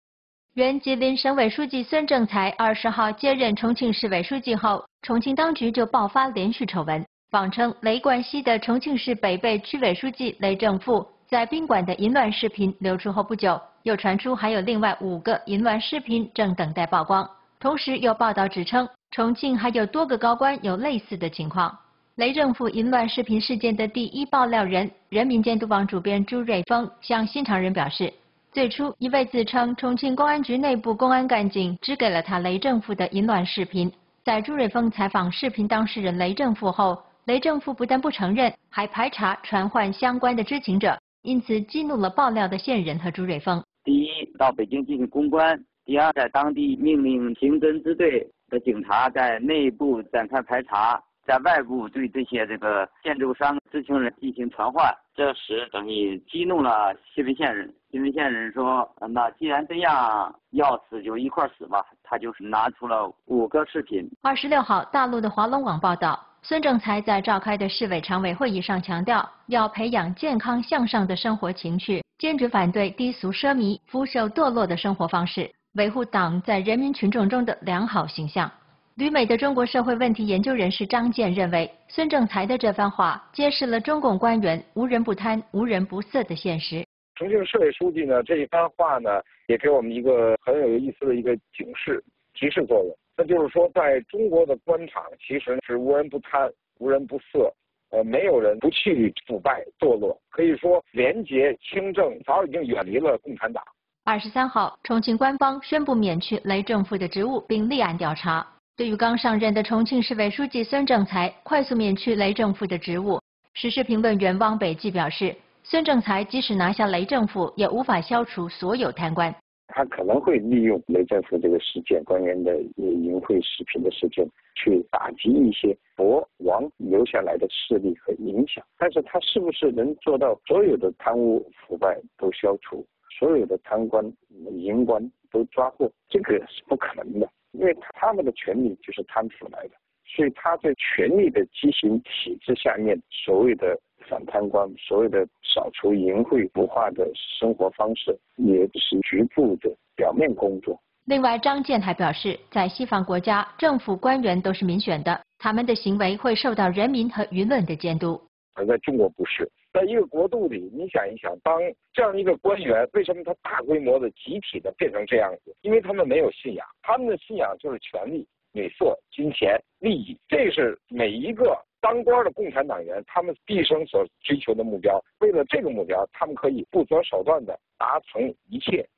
原吉林省委书记孙政才二十号接任重庆市委书记后，重庆当局就爆发连续丑闻。谎称雷冠希的重庆市北碚区委书记雷正富在宾馆的淫乱视频流出后不久，又传出还有另外五个淫乱视频正等待曝光。同时有报道指称，重庆还有多个高官有类似的情况。雷正富淫乱视频事件的第一爆料人、人民监督网主编朱瑞峰向新潮人表示，最初一位自称重庆公安局内部公安干警只给了他雷正富的淫乱视频。在朱瑞峰采访视频当事人雷正富后。雷政富不但不承认，还排查传唤相关的知情者，因此激怒了爆料的线人和朱瑞峰。第一，到北京进行公关；第二，在当地命令刑侦支队的警察在内部展开排查，在外部对这些这个建筑商知情人进行传唤。这时等于激怒了新闻线人。新闻线人说：“那既然这样，要死就一块死吧。”他就是拿出了五个视频。二十六号，大陆的华龙网报道。孙政才在召开的市委常委会议上强调，要培养健康向上的生活情趣，坚决反对低俗奢靡、腐朽堕落的生活方式，维护党在人民群众中的良好形象。旅美的中国社会问题研究人士张健认为，孙政才的这番话揭示了中共官员无人不贪、无人不色的现实。重庆市委书记呢这一番话呢，也给我们一个很有意思的一个警示、提示作用。那就是说，在中国的官场，其实是无人不贪、无人不色，呃，没有人不去腐败堕落。可以说，廉洁清正早已经远离了共产党。二十三号，重庆官方宣布免去雷政富的职务，并立案调查。对于刚上任的重庆市委书记孙政才快速免去雷政富的职务，时事评论员汪北骥表示，孙政才即使拿下雷政富，也无法消除所有贪官。他可能会利用雷政富这个事件、官员的淫秽视频的事件，去打击一些国王留下来的势力和影响。但是他是不是能做到所有的贪污腐败都消除，所有的贪官淫官都抓获？这个是不可能的，因为他们的权利就是贪腐来的。所以他在权力的畸形体制下面，所谓的反贪官，所谓的扫除淫秽腐化的生活方式，也只是局部的表面工作。另外，张健还表示，在西方国家，政府官员都是民选的，他们的行为会受到人民和舆论的监督。而在中国不是，在一个国度里，你想一想，当这样一个官员，为什么他大规模的集体的变成这样子？因为他们没有信仰，他们的信仰就是权力。美色、金钱、利益，这是每一个当官的共产党员他们毕生所追求的目标。为了这个目标，他们可以不择手段的达成一切。